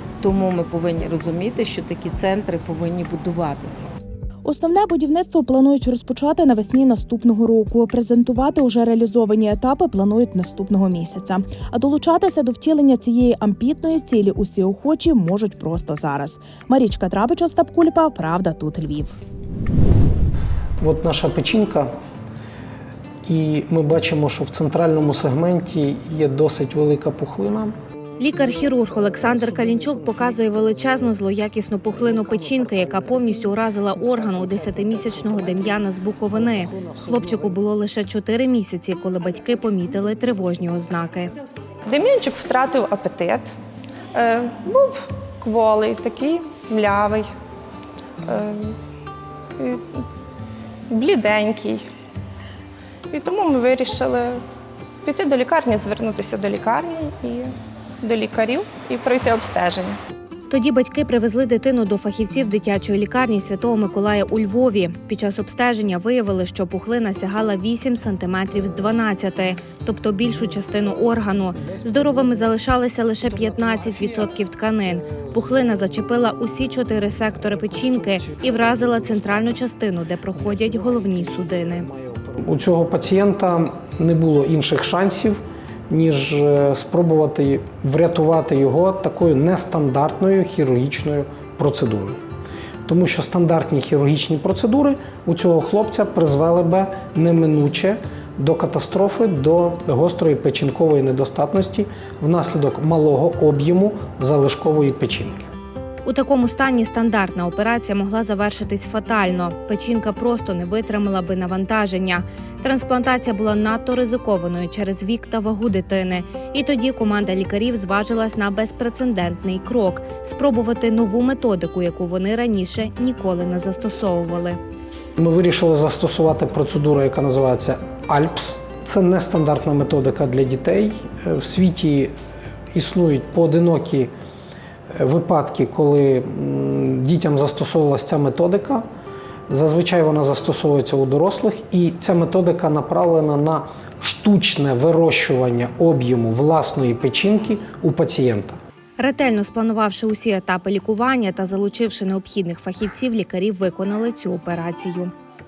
Тому ми повинні розуміти, що такі центри повинні будуватися. Основне будівництво планують розпочати навесні наступного року. Презентувати уже реалізовані етапи планують наступного місяця. А долучатися до втілення цієї амбітної цілі усі охочі можуть просто зараз. Марічка Трабич, Остап Кульпа, правда, тут Львів. От наша печінка, і ми бачимо, що в центральному сегменті є досить велика пухлина. Лікар-хірург Олександр Калінчук показує величезну злоякісну пухлину печінки, яка повністю уразила орган у 10-місячного Дем'яна з Буковини. Хлопчику було лише 4 місяці, коли батьки помітили тривожні ознаки. Дем'янчик втратив апетит, е, був кволий, такий млявий, е, бліденький. І тому ми вирішили піти до лікарні, звернутися до лікарні і до лікарів і пройти обстеження. Тоді батьки привезли дитину до фахівців дитячої лікарні Святого Миколая у Львові. Під час обстеження виявили, що пухлина сягала 8 сантиметрів з 12, тобто більшу частину органу. Здоровими залишалися лише 15% тканин. Пухлина зачепила усі чотири сектори печінки і вразила центральну частину, де проходять головні судини. У цього пацієнта не було інших шансів, ніж е, спробувати врятувати його такою нестандартною хірургічною процедурою. Тому що стандартні хірургічні процедури у цього хлопця призвели би неминуче до катастрофи, до гострої печінкової недостатності внаслідок малого об'єму залишкової печінки. У такому стані стандартна операція могла завершитись фатально. Печінка просто не витримала би навантаження. Трансплантація була надто ризикованою через вік та вагу дитини. І тоді команда лікарів зважилась на безпрецедентний крок спробувати нову методику, яку вони раніше ніколи не застосовували. Ми вирішили застосувати процедуру, яка називається АЛЬПС. Це нестандартна методика для дітей. Е, В світі існують поодинокі випадки, коли дітям застосовувалася ця методика. Зазвичай вона застосовується у дорослих, і ця методика направлена на штучне вирощування об'єму власної печінки у пацієнта. Ретельно спланувавши усі етапи лікування та залучивши необхідних фахівців, лікарі виконали цю операцію.